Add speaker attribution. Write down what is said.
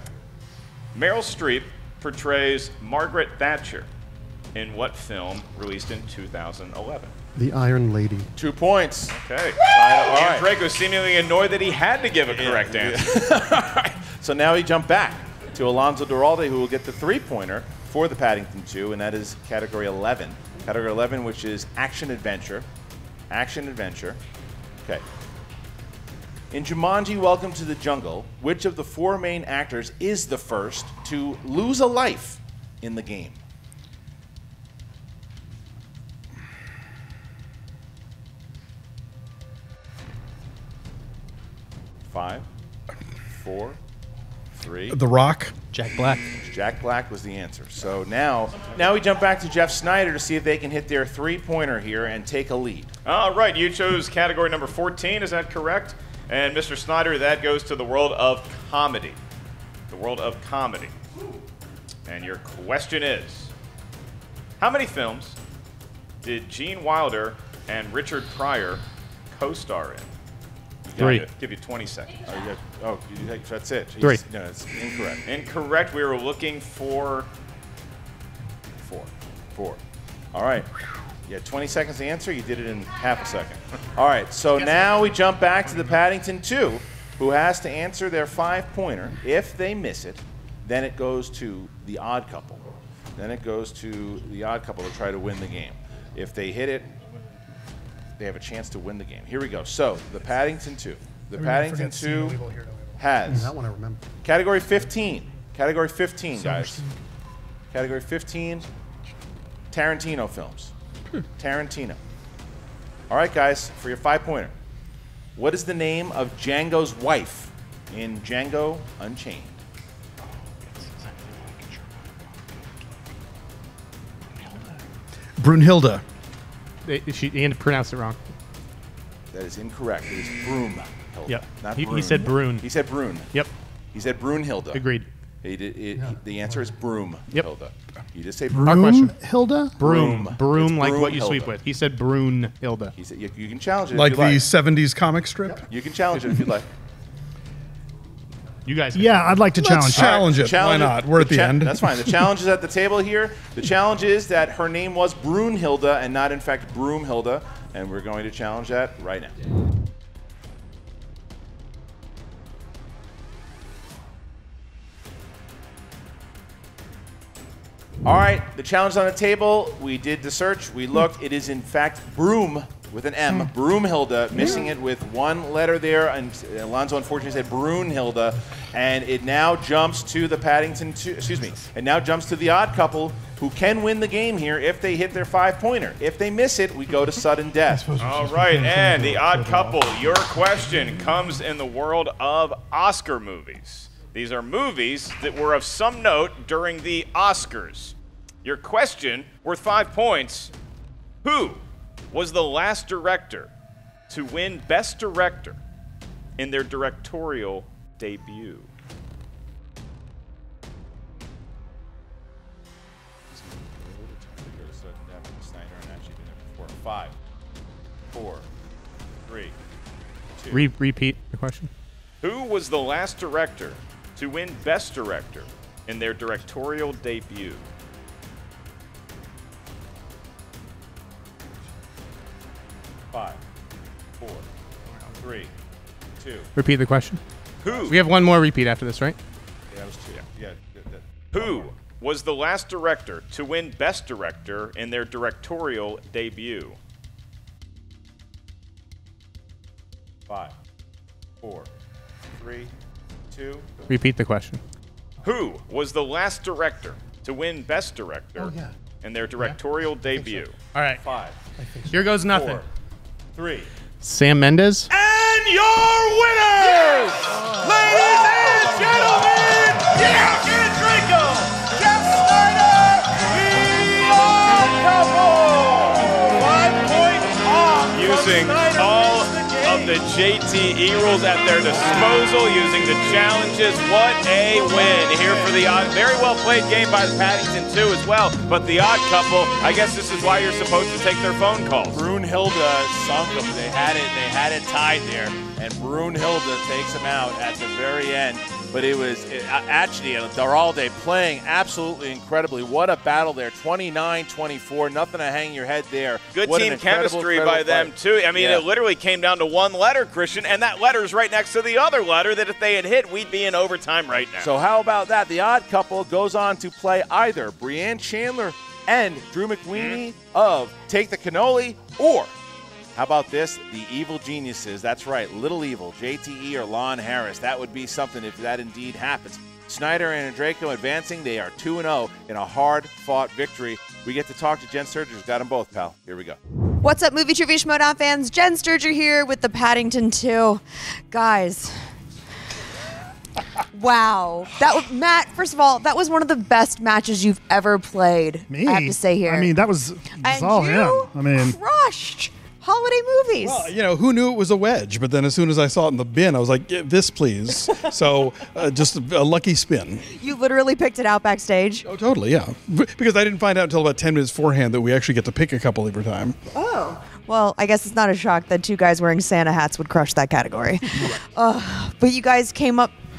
Speaker 1: Meryl Streep portrays Margaret Thatcher in what film released in 2011?
Speaker 2: The Iron Lady.
Speaker 3: Two points.
Speaker 1: Okay.
Speaker 3: All
Speaker 1: Ian
Speaker 3: right.
Speaker 1: Draco seemingly annoyed that he had to give a correct answer.
Speaker 3: So now we jump back to Alonso Duralde, who will get the three-pointer for the Paddington 2, and that is category 11. Category 11, which is action adventure. Action adventure. Okay. In Jumanji: Welcome to the Jungle, which of the four main actors is the first to lose a life in the game? Five, four, three.
Speaker 4: The Rock.
Speaker 5: Jack Black.
Speaker 3: Jack Black was the answer. So now, now we jump back to Jeff Sneider to see if they can hit their three-pointer here and take a lead.
Speaker 1: All right, you chose category number 14, is that correct? And Mr. Sneider, that goes to the world of comedy. The world of comedy. And your question is How many films did Gene Wilder and Richard Pryor co star in? You
Speaker 5: Three.
Speaker 1: gotta Give you 20 seconds.
Speaker 3: Oh, you got, oh you, that's it.
Speaker 5: Three.
Speaker 3: No, it's incorrect.
Speaker 1: Incorrect. We were looking for
Speaker 3: Four. Four. All right. You had 20 seconds to answer. You did it in half a second. All right. So now we jump back to the Paddington 2, who has to answer their five-pointer. If they miss it, then it goes to the odd couple. Then it goes to the odd couple to try to win the game. If they hit it, they have a chance to win the game. Here we go. So the Paddington 2. The Paddington 2 has
Speaker 2: That one I remember.
Speaker 3: Category 15. Category 15, guys. Category 15, Tarantino films. Tarantino. All right, guys, for your five pointer. What is the name of Django's wife in Django Unchained?
Speaker 4: Brunhilde.
Speaker 5: They- She, Ian pronounced it wrong.
Speaker 3: That is incorrect. It is Broom.
Speaker 5: Yep.
Speaker 3: Not
Speaker 5: He- he said Brune.
Speaker 3: He said Brune.
Speaker 5: Yep.
Speaker 3: He said Brunhilde.
Speaker 5: Agreed.
Speaker 3: He did, it, he- the answer is Broom.
Speaker 5: Yep.
Speaker 3: Hilda. You just say
Speaker 5: Our
Speaker 3: Broom.
Speaker 5: question.
Speaker 6: Hilda?
Speaker 5: Broom.
Speaker 3: Broom.
Speaker 5: Broom, like
Speaker 3: Broom
Speaker 5: what you
Speaker 3: Hilda.
Speaker 5: sweep with. He said Brune Hilda.
Speaker 3: He said you, you can challenge it
Speaker 4: Like
Speaker 3: if
Speaker 4: the
Speaker 3: you like.
Speaker 4: 70s comic strip?
Speaker 3: You can challenge it if you'd like.
Speaker 5: You guys.
Speaker 6: Yeah, I'd like to
Speaker 4: Let's
Speaker 6: challenge.
Speaker 4: challenge it.
Speaker 3: Challenge-
Speaker 4: Why not? We're at the
Speaker 3: cha-
Speaker 4: end.
Speaker 3: That's fine. The challenge is at the table here. The challenge is that her name was Brunhilde and not, in fact, Broomhilda. And we're going to challenge that right now. All right, the challenge on the table. We did the search. We looked. It is, in fact, Broom with an M. Broomhilda, missing it with one letter there. And Alonso, unfortunately, said Brunhilde. And it now jumps to the Paddington, two, excuse me, it now jumps to the odd couple who can win the game here if they hit their five pointer. If they miss it, we go to sudden death.
Speaker 1: All right, and the odd couple. Your question comes in the world of Oscar movies. These are movies that were of some note during the Oscars. Your question, worth five points Who was the last director to win Best Director in their directorial debut?
Speaker 3: Five, four, three, two.
Speaker 5: Re- repeat the question.
Speaker 1: Who was the last director to win Best Director in their directorial debut?
Speaker 3: Three, two.
Speaker 5: Repeat the question.
Speaker 1: Who?
Speaker 5: We have one more repeat after this, right?
Speaker 3: Yeah, that was two. Yeah. th- th-
Speaker 1: Who was the last director to win Best Director in their directorial debut?
Speaker 3: Five, four, three, two.
Speaker 5: Repeat the question.
Speaker 1: Who was the last director to win Best Director
Speaker 2: Oh, yeah.
Speaker 1: in their directorial debut?
Speaker 5: All right.
Speaker 3: Five,
Speaker 5: Here goes nothing.
Speaker 3: four, three.
Speaker 5: Sam Mendes. Ah!
Speaker 1: And your winners, ladies and gentlemen, yeah, Ian Draco, Jeff Sneider, the odd couple. Five points off. Using the JTE rules at their disposal using the challenges. What a win here for the odd. Very well played game by the Paddington, too, as well. But the odd couple, I guess this is why you're supposed to take their phone calls.
Speaker 3: Brunhilde uh, sunk them. They had it. They had it tied there, and Brunhilde takes them out at the very end. But it was it, actually uh, Duralde playing absolutely incredibly. What a battle there! 29-24, nothing to hang your head there.
Speaker 1: Good
Speaker 3: What
Speaker 1: team
Speaker 3: incredible,
Speaker 1: chemistry
Speaker 3: incredible
Speaker 1: by them, too. I mean,
Speaker 3: Yeah.
Speaker 1: it literally came down to one letter, Kristian, and that letter is right next to the other letter that if they had hit, we'd be in overtime right now.
Speaker 3: So how about that? The odd couple goes on to play either Brianne Chandler and Drew McWeeny mm-hmm. of Take the Cannoli, or how about this? The Evil Geniuses. That's right, Little Evil, JTE or Lon Harris. That would be something if that indeed happens. Sneider and Draco advancing. They are 2 0 in a hard fought victory. We get to talk to Jen Sturgis. Got them both, pal. Here we go.
Speaker 7: What's up, movie trivia Schmoedown fans? Jen Sturger here with the Paddington 2. Guys, wow. That was, Matt, first of all, that was one of the best matches you've ever played.
Speaker 6: Me?
Speaker 7: I have to say here.
Speaker 6: I mean, that was, was
Speaker 7: And
Speaker 6: all
Speaker 7: you
Speaker 6: him. I mean,
Speaker 7: crushed holiday movies.
Speaker 4: Well, you know, who knew it was a wedge? But then as soon as I saw it in the bin, I was like, "Yeah, this, please. so uh, just a lucky spin.
Speaker 7: you literally picked it out backstage.
Speaker 4: Oh, totally, yeah. Because I didn't find out until about 10 minutes beforehand that we actually get to pick a couple every time.
Speaker 7: Oh. Well, I guess it's not a shock that two guys wearing Santa hats would crush that category. uh, but you guys came up